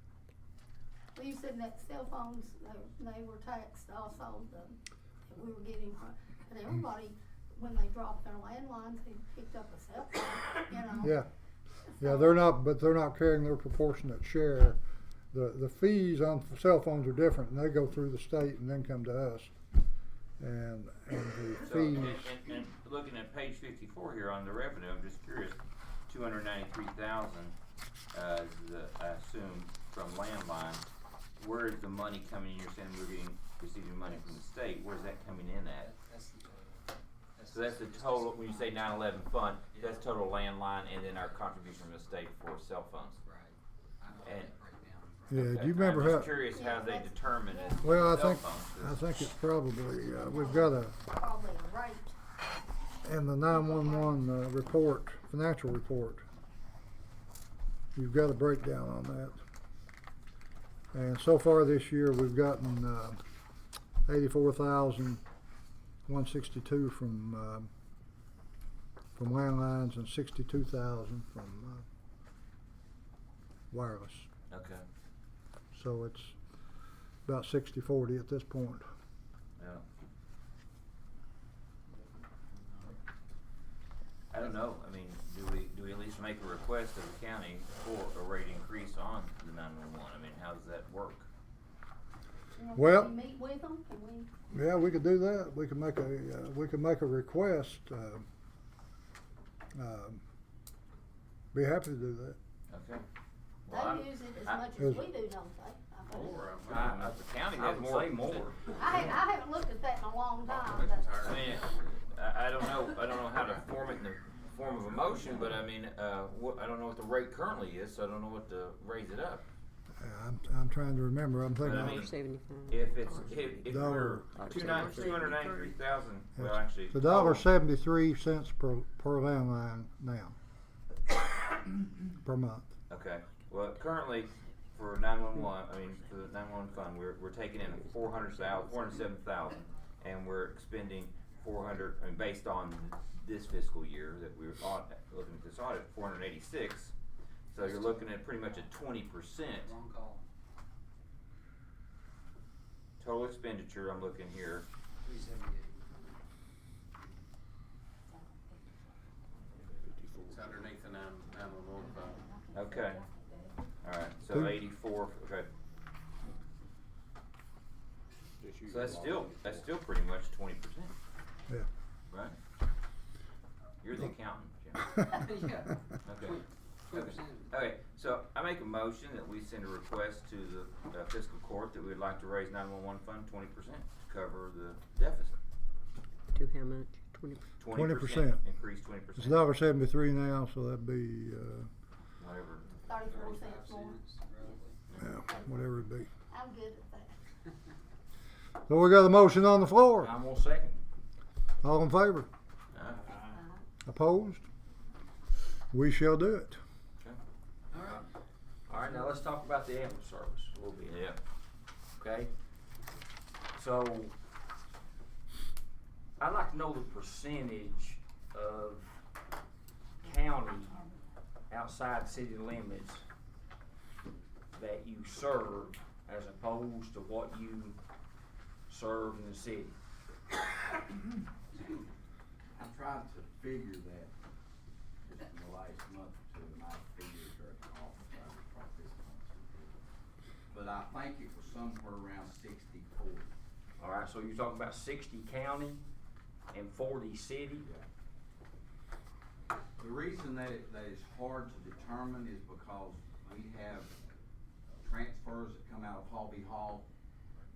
Well, you said that cell phones, they, they were taxed also, the, that we were getting, from- but everybody, when they dropped their landlines, they picked up a cell phone, you know? Yeah, yeah, they're not, but they're not carrying their proportionate share. The, the fees on cell phones are different, and they go through the state and then come to us. And, and the So, and, and, fees, and looking at page fifty-four here on the revenue, I'm just curious, two hundred ninety-three thousand, uh, the, I assume from landline. Where is the money coming in? You're saying we're getting, receiving money from the state. Where's that coming in at? That's the total. So that's the total, when you say nine eleven fund, that's total landline and then our contribution from the state for cell phones. Right. I don't have that And- breakdown. yeah, do Okay, you remember I'm how? just curious how they determine it. Well, I cell think, phones, I 'cause- think it's probably, uh, we've got a, Probably a rate, in the nine-one-one, uh, report, financial report, you've got a breakdown on that. And so far this year, we've gotten, uh, eighty-four thousand, one sixty-two from, um, from landlines and sixty-two thousand from, uh, wireless. Okay, So it's about sixty-forty at this point. yeah. I don't know, I mean, do we, do we at least make a request of the county for a rate increase on the nine-one-one? I mean, how does that work? you know, Well- can we meet with them, can we? Yeah, we could do that. We could make a, uh, we could make a request. um, um, Be happy to do that. Okay. Well, I'm- They use it as I- much Is- as we do, don't they? I think. More, I'm- I- I- the county I has would more say than- more. I, ha- I haven't looked at that in a long time, Population's but. higher. I mean, I, I don't know, I don't know how to form it in the form of a motion, but I mean, uh, wha- I don't know what the rate currently is, so I don't know what to raise it up. Uh, I'm, I'm trying to remember. I'm But thinking, I of- mean, Dollar seventy-five. if it's, if, if we're Dollar. two nine, two hundred ninety-three thousand, well, Yeah. actually. it's a dollar oh, seventy-three cents per, per landline now. Per month. Okay, well, currently, for nine-one-one, I mean, for the nine-one-one fund, we're, we're taking in four hundred thousand, four hundred seven thousand, and we're expending four hundred, I mean, based on this fiscal year that we're audit, looking at this audit, four hundred eighty-six. So you're looking at pretty much a twenty percent Wrong call. total expenditure, I'm looking here, Three seventy-eight. It's underneath the nine, nine one one phone. okay, alright, Who- so eighty-four, okay. So that's still, that's still pretty much twenty percent, Yeah. right? You're the accountant, Jim. Yeah. Okay. Twenty percent. Okay, so I make a motion that we send a request to the uh, fiscal court that we'd like to raise nine-one-one fund twenty percent to cover the deficit. To how much? Twenty percent. 20%. Increase twenty percent. It's a dollar seventy-three now, so that'd be, uh, Whatever. Thirty-four Thirty-five cents more, cents, roughly. yeah, whatever it'd be. I'm good at that. So we got a motion on the floor. I'm gonna second. All in favor? Uh, Opposed? We shall do it. All right, now let's talk about the ambulance service a little bit. Yeah, Okay? So, I'd like to know the percentage of county outside city limits that you serve as opposed to what you serve in the city. I tried to figure that just in the last month or two, and I figured it off, so I was probably this month's report. But I think it was somewhere around sixty-four. All right, so you're talking about sixty county and forty city? The reason that it, that it's hard to determine is because we have transfers that come out of Hobby Hall